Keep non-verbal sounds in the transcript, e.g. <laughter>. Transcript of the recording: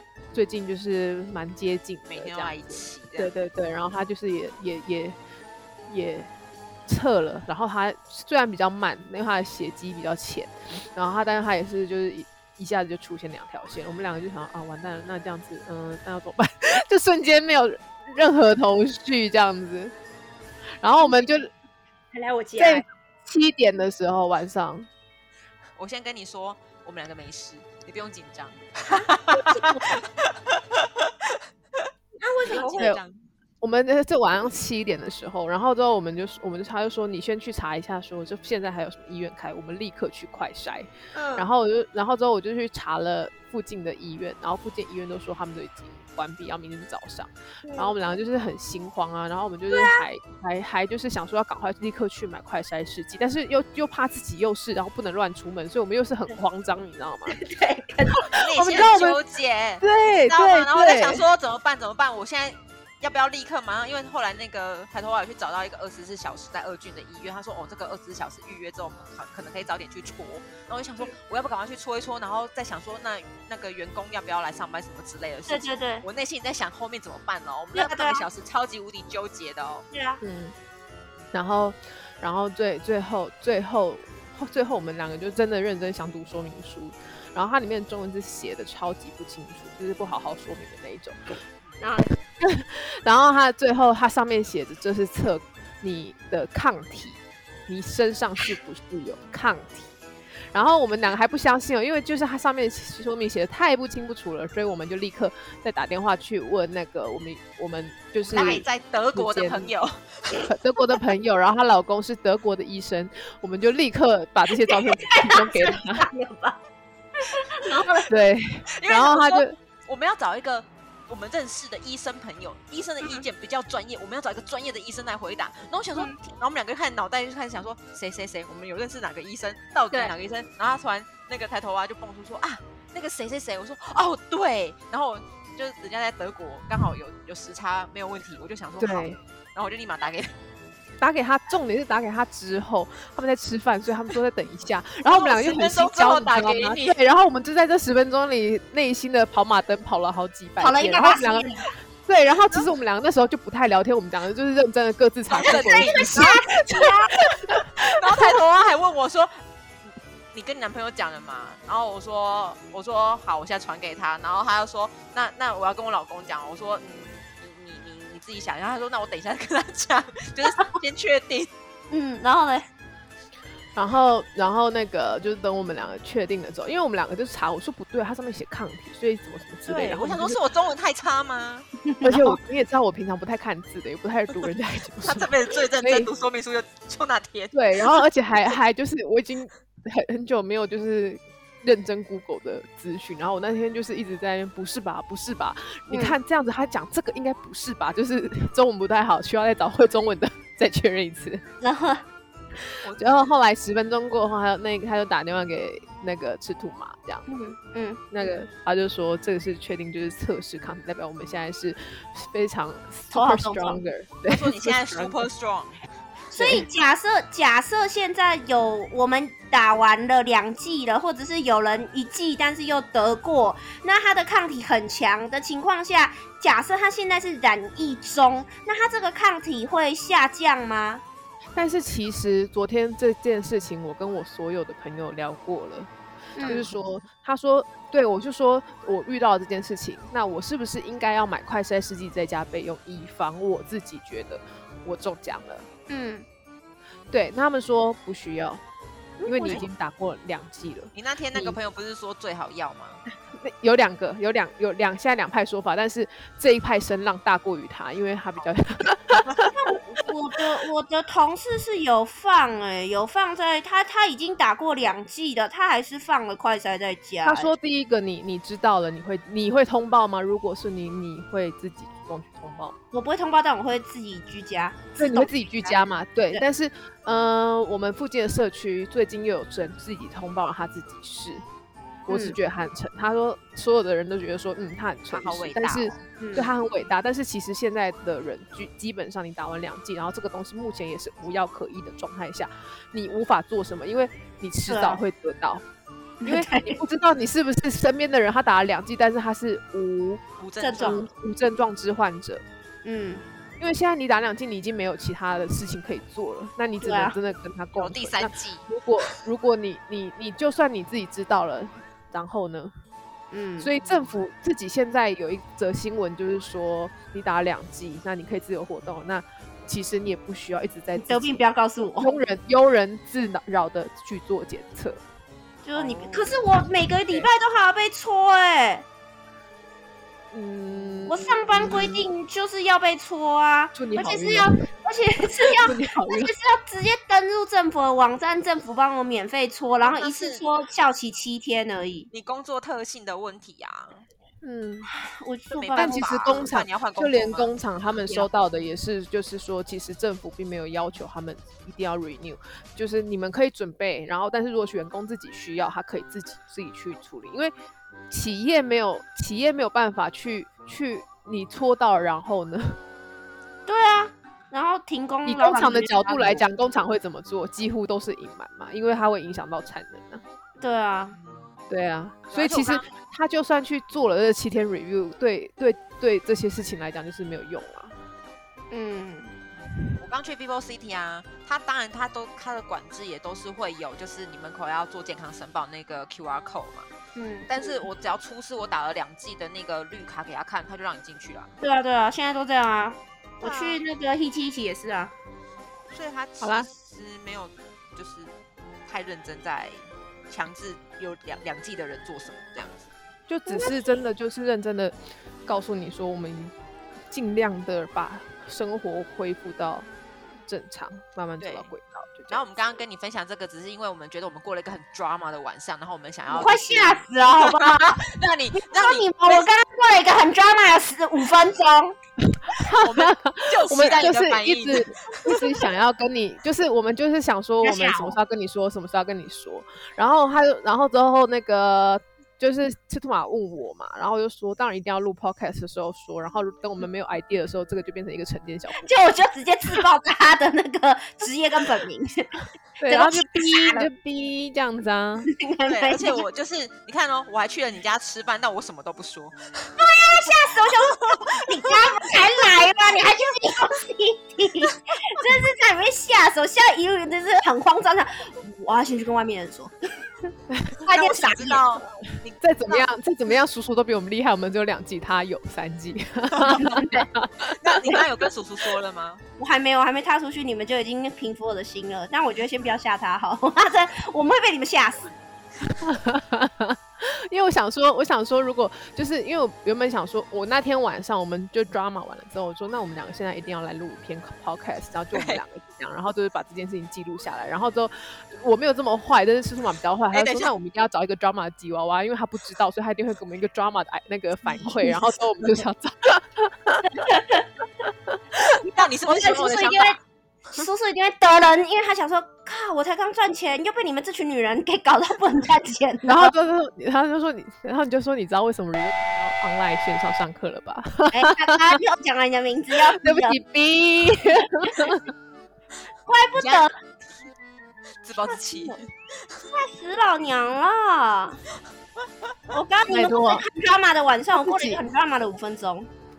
最近就是蛮接近的，每天这都样在一起这对样。对对，然后他就是也也也也撤了，然后他虽然比较慢，因为他的血迹比较浅，然后他但是他也是就是一一下子就出现两条线，我们两个就想啊完蛋了，那这样子嗯、那要怎么办？ <laughs> 就瞬间没有任何头绪这样子，然后我们就还来我家欸，在七点的时候晚上，我先跟你说，我们两个没事，你不用紧张，那为不什么用会？紧张。我们呃这晚上七点的时候，然后之后我们就我们就他就说你先去查一下说，就现在还有什么医院开，我们立刻去快筛。 <laughs> 嗯，然后我就，然后之后我就去查了附近的医院，然后附近医院都说他们都已经关闭，要明天早上。嗯然后我们两个就是很心慌嗯啊，然后我们就是还、还还就是想说要赶快立刻去买快筛试剂，但是又又怕自己又是，然后不能乱出门，所以我们又是很慌张，你知道吗？ <laughs> 对，可能内我们心知道很我们纠结， <laughs> 对知道吗？然后在对想说怎么办？怎么办？我现在要不要立刻马上？因为后来那个抬头蛙有去找到一个二十四小时在二郡的医院，他说哦，这个二十四小时预约之后，我们可可能可以早点去戳。然后我就想说，我要不赶快去戳一戳，然后再想说那那个员工要不要来上班什么之类的事对情。对对，我内心也在想后面怎么办哦，我们对那啊个对啊半个小时超级无敌纠结的哦。对啊，嗯，然后然后最最后最后后最后我们两个就真的认真想读说明书，然后它里面的中文字写的超级不清楚，就是不好好说明的那一种。然后然后它最后它上面写着，就是测你的抗体，你身上是不是有抗体。然后我们两个还不相信哦，因为就是它上面说明写的太不清不楚了，所以我们就立刻再打电话去问那个我们我们 <laughs> 就是赖在德国的朋友，德国的朋友，然后她老公是德国的医生，我们就立刻把这些照片提供给 <laughs> 他。看了 <laughs> 吧？然后呢？对， <laughs> 因为然后想他说就我们要找一个我们认识的医生朋友，医生的意见比较专业，我们要找一个专业的医生来回答。然后我想说，嗯然后我们两个就开始脑袋就开始想说，谁谁谁，我们有认识哪个医生，到底对哪个医生？然后他突然那个抬头啊，就蹦出说啊，那个谁谁谁，我说哦对，然后我就人家在德国刚好有有时差，没有问题，我就想说好，对然后我就立马打给他，打给他，重点是打给他之后，他们在吃饭，所以他们说再等一下。然后我们两个就很心哦十分钟之后焦，你知道吗打给你对，然后我们就在这十分钟里，内心的跑马灯跑了好几百跑了遍应该然后八我十们两个年了，对，然后其实我们两个那时候就不太聊天，我们两个就是认真的各自查对各自的对意思。然后抬头啊还问我说。你跟你男朋友讲了吗？然后我说，我说好，我现在传给他。然后他又说，那那我要跟我老公讲。我说，嗯，你你你你自己想。然后他说，那我等一下跟他讲，就是先确定。嗯，然后呢？然后，然后那个就是等我们两个确定了之后，因为我们两个就查，我说不对，它上面写抗体，所以怎么什么之类的。然后我想说，们就是我中文太差吗？而且我你也知道，我平常不太看字的，也不太读 <laughs> 人家怎么他说这。辈子最认所以真读说明书就就那天。对，然后而且还还就是我已经很很久没有就是认真 Google 的资讯，然后我那天就是一直在那边不是吧，不是吧？你嗯看这样子，他讲这个应该不是吧？就是中文不太好，需要再找会中文的再确认一次。然后我然后后来十分钟过后，还有那他就打电话给那个赤兔马，这样 <laughs> 嗯嗯，那个他就说这个是确定就是测试抗体，代表我们现在是非常头好 super 重重 stronger。对，说你现在 stronger super strong，所以假设假设现在有我们打完了两剂了，或者是有人一剂但是又得过，那他的抗体很强的情况下，假设他现在是染疫中，那他这个抗体会下降吗？但是其实昨天这件事情，我跟我所有的朋友聊过了，就是嗯说，他说，对我就说我遇到这件事情，那我是不是应该要买快筛试剂在家备用，以防我自己觉得我中奖了？嗯，对，那他们说不需要，因为为你什已么经打过两剂了。你那天那个你朋友不是说最好要吗？那有两个，有两有两现在两派说法，但是这一派声浪大过于他，因为他比较我的我的同事是有放哎、有放在他他已经打过两剂了，他还是放了快筛在家、他说第一个你你知道了，你会你会通报吗？如果是你，你会自己主动去通报吗？我不会通报，但我会自己居家。对，你会自己居家吗？嘛？对对，但是，嗯、我们附近的社区最近又有人自己通报了他自己是郭子嗯觉很诚，他说所有的人都觉得说，嗯，他很诚他好伟实，但大是、哦嗯对他很伟大，但是其实现在的人基基本上你打完两剂，然后这个东西目前也是无药可医的状态下，你无法做什么，因为你迟对啊早会得到，因为对你不知道你是不是身边的人他打了两剂，但是他是无无症症状状，无无症状之患者，嗯，因为现在你打两剂，你已经没有其他的事情可以做了，那你只对啊能真的跟他共有存。第三那季，如果如果你你你就算你自己知道了，然后呢？嗯，所以政府自己现在有一则新闻，就是说你打两剂，那你可以自由活动，那其实你也不需要一直在你自得己病不要告诉我，庸人庸人自扰的去做检测。就是你哦。可是我每个礼拜都还要被戳哎、嗯，我上班规定就是要被戳啊，祝你而好且运是要啊，而且是要祝 <laughs> 你 <laughs> 好而运且。是要直接登入政府的网站，政府帮我免费戳，然后一那次是戳效期七天而已。你工作特性的问题啊。嗯，我就没办办但法其啊实工不厂然你要换工就连作吗工厂他们对啊收到的也是，就是说，其实政府并没有要求他们一定要 renew，就是你们可以准备，然后但是如果是员工自己需要，他可以自己自己去处理，因为企业没有企业没有办法去去你戳到，然后呢，对啊，然后停工。以嗯老工板厂的没角办度法来做，讲，工厂会怎么做？几乎都是隐瞒嘛，因为它会影响到产能啊。对啊，对啊，对所以而且我其实刚他就算去做了这七天 review，对对对，这些事情来讲就是没有用啊。嗯，我刚去 Vivo City 啊，它当然它都它的管制也都是会有，就是你门口要做健康申报那个 QR code 嘛。嗯，但是我只要出示我打了两剂的那个绿卡给他看，他就让你进去了。对啊，对啊，现在都这样啊。我对啊去那个 Hit 一起也是啊，所以他好啦其实没有就是太认真在强制有两两剂的人做什么这样子。就只是真的就是认真的告诉你说，我们尽量的把生活恢复到正常，慢慢走到对轨道，就这然后样。我们刚刚跟你分享这个，只是因为我们觉得我们过了一个很 drama 的晚上，然后我们想要我快就是吓死了，好 <laughs> 不好？ <laughs> 让你说让你你们，我刚刚做了一个很 drama 的十五分钟，我们就 <laughs> 我们期待你就的是反一应 <laughs> 直一直想要跟你，就是我们就是想说，我要们吓什我么时候跟你说，什么时候跟你说。然后他就，然后之后那个就是赤兔马问我嘛，然后我就说，当然一定要录 podcast 的时候说，然后等我们没有 idea 的时候，这个就变成一个沉淀小故事。就我就直接自爆他的那个职业跟本名， <laughs> 对，整然个后就气啊逼就逼这样子啊。对，而且我就是你看哦，我还去了你家吃饭，但我什么都不说。死我想说，你家不才来吗？你还去 VOCD，真是在里面吓死我！现在一路真是很慌张的，我要先去跟外面人说，外但面我傻想眼知。道你再怎么样，再怎么样，叔叔都比我们厉害，我们只有两季，他有三季。 <laughs> 那你刚刚有跟叔叔说了吗？我还没有，还没踏出去，你们就已经平复我的心了。但我觉得先不要吓他好， <laughs> 他真我们会被你们吓死。 <laughs> 因为我想说，我想说，如果就是因为我原本想说，我那天晚上我们就 drama 完了之后，我说那我们两个现在一定要来录一篇 podcast，然后就我们对两个这样，然后就是把这件事情记录下来。然后之后我没有这么坏，但是司徒马比较坏，哎他就等一说下那我们一定要找一个 drama 的吉娃娃，因为他不知道，所以他一定会给我们一个 drama 的那个反馈。然后之后我们就想 <laughs> 找，那你是不我是想有叔我的叔想一定会法？， <laughs> 叔叔一定会得人，因为他想说，靠，我才刚赚钱，又被你们这群女人给搞到不能赚钱 <laughs> 了。然后之后他就说你，然后你就说你知道为什么人要 online 线上上课 <laughs> 了吧？哎，他他又讲了你的名字，要对不起，B。怪不得自暴自弃。死老娘了！我刚刚你们拜托过很 drama 的晚上，我过了自一己个很 drama 的五分钟。